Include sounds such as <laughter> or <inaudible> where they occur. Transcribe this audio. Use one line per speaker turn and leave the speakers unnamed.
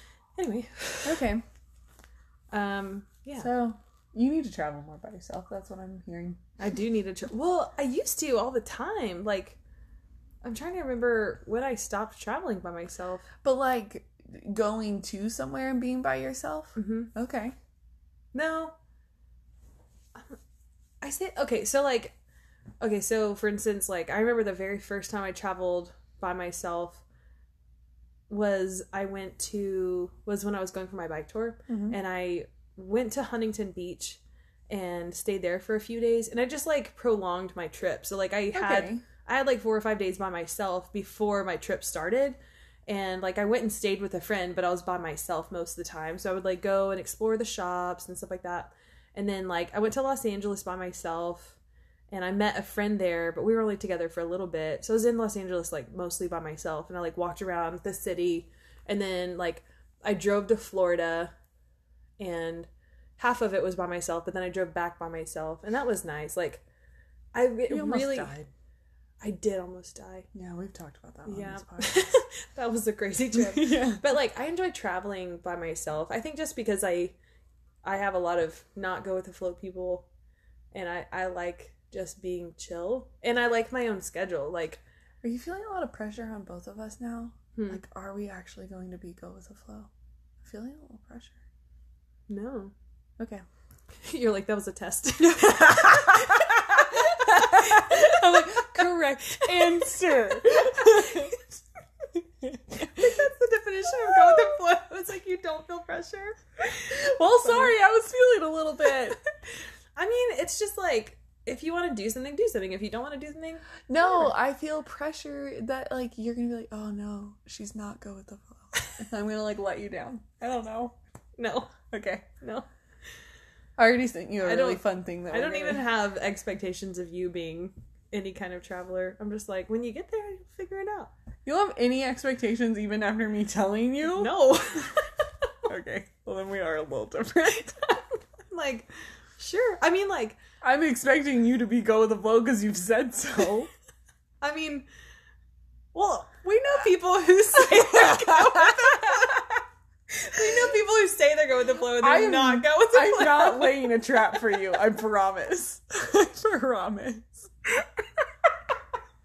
Anyway, <laughs>
Okay,
um, yeah,
so you need to travel more by yourself. That's what I'm hearing.
I do need to. Tra- well, I used to all the time. Like, I'm trying to remember when I stopped traveling by myself.
But like going to somewhere and being by yourself.
Mhm.
Mm-hmm. Okay.
No. Um, I say okay, so like okay, so for instance, like I remember the very first time I traveled by myself was I went to was when I was going for my bike tour and I went to Huntington Beach and stayed there for a few days and I just like prolonged my trip. So like I had
Okay.
I had like 4 or 5 days by myself before my trip started and like I went and stayed with a friend, but I was by myself most of the time. So I would like go and explore the shops and stuff like that. And then like I went to Los Angeles by myself and I met a friend there, but we were only together for a little bit. So I was in Los Angeles like mostly by myself and I like walked around the city and then like I drove to Florida and half of it was by myself, but then I drove back by myself and that was nice. Like I re-
You almost
really
died.
I did almost die.
Yeah, we've talked about that.
Yeah. <laughs>
On this podcast.
that was a crazy trip.
<laughs> yeah.
but like i enjoy traveling by myself i think just because i i have a lot of not go with the flow people and i i like just being chill and i like my own schedule like
Are you feeling a lot of pressure on both of us now?
Hmm.
Like, are we actually going to be go with the flow? I'm feeling a little pressure.
no <laughs>
Okay.
you're like that was a test <laughs>
I'm like, correct answer.
that's the definition of go with the flow it's like you don't feel pressure
<laughs> well, sorry, I was feeling a little bit.
i mean it's just like if you want to do something do something if you don't want to do something
<laughs> No, I feel pressure that like you're gonna be like, oh no, she's not go with the flow. And <laughs> I'm gonna like let you down. I don't know.
no
Okay.
no
I already sent you a
I don't-
really fun thing that
i
we're
don't
gonna-
even have expectations of you being any kind of traveler i'm just like when you get there you'll figure it out
You don't have any expectations even after me telling you?
no <laughs>
Okay. Well, then we are a little different. <laughs>
I'm like, sure. I mean, like,
I'm expecting you to be go with the flow because you've said <laughs> so.
I mean, well, we know people <laughs> who say they're go with the- we know people who say they're going with the flow. and They're
I am-
not going with the
I'm
flow. <laughs>
not laying a trap for you. I promise. <laughs> I promise.